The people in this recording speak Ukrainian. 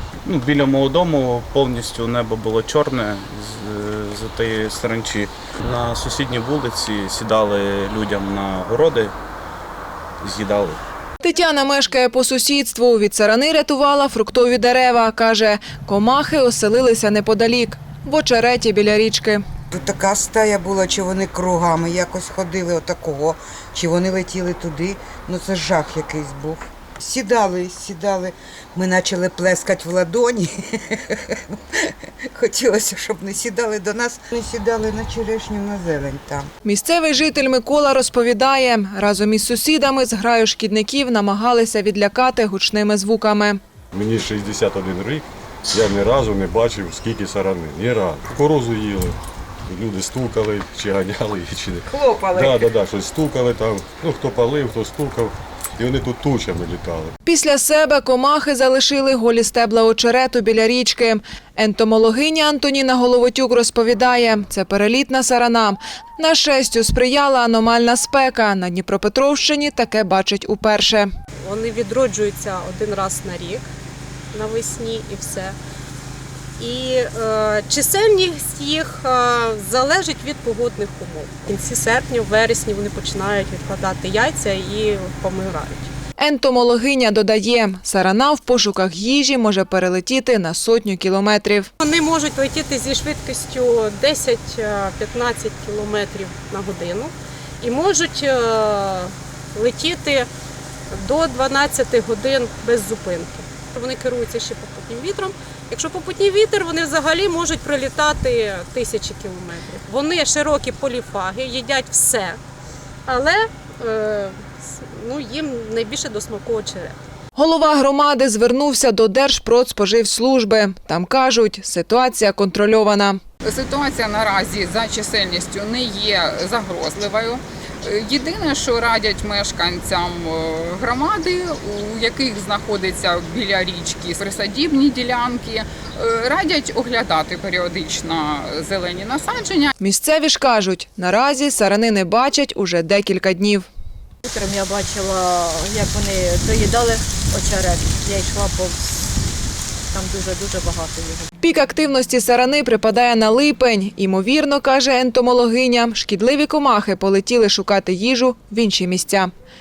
Ну, біля мого дому повністю небо було чорне з, з тієї саранчі. На сусідній вулиці сідали людям на городи, з'їдали. Тетяна мешкає по сусідству. Від сарани рятувала фруктові дерева. Каже, комахи оселилися неподалік, в очереті біля річки. Тут така стая була, чи вони кругами якось ходили отакого, чи вони летіли туди. Ну це жах якийсь був. Сідали, сідали. Ми почали плескати в ладоні. Хотілося, щоб не сідали до нас. Ми сідали на черешню на зелень там. Місцевий житель Микола розповідає, разом із сусідами з граю шкідників намагалися відлякати гучними звуками. Мені 61 рік, я ні разу не бачив, скільки сарани. Ні разу. Корозу їли. Люди стукали, чи ганяли її, чи не. Хлопали. Да, да, да, щось стукали там. Ну, хто палив, хто стукав. І вони тут тучами літали. Після себе комахи залишили голі стебла очерету біля річки. Ентомологиня Антоніна Головотюк розповідає, це перелітна сарана. На шестю сприяла аномальна спека. На Дніпропетровщині таке бачить уперше. Вони відроджуються один раз на рік навесні і все. І е, чисельність їх е, залежить від погодних умов. В кінці серпня, в вересні вони починають відкладати яйця і помирають. Ентомологиня додає, сарана в пошуках їжі може перелетіти на сотню кілометрів. Вони можуть летіти зі швидкістю 10-15 км на годину і можуть е, летіти до 12 годин без зупинки. Вони керуються ще попутнім вітром. Якщо попутній вітер, вони взагалі можуть пролітати тисячі кілометрів. Вони широкі поліфаги, їдять все, але е, ну, їм найбільше до смаку очерет. Голова громади звернувся до Держпродспоживслужби. Там кажуть, ситуація контрольована. Ситуація наразі за чисельністю не є загрозливою. Єдине, що радять мешканцям е, громади, у яких знаходиться біля річки присадібні ділянки, е, радять оглядати періодично зелені насадження Місцеві ж кажуть, наразі сарани не бачать уже декілька днів. Утром я бачила, як вони доїдали очерет. Я йшла повз. Там дуже-дуже багато його. Пік активності сарани припадає на липень. Імовірно, каже ентомологиня, шкідливі комахи полетіли шукати їжу в інші місця.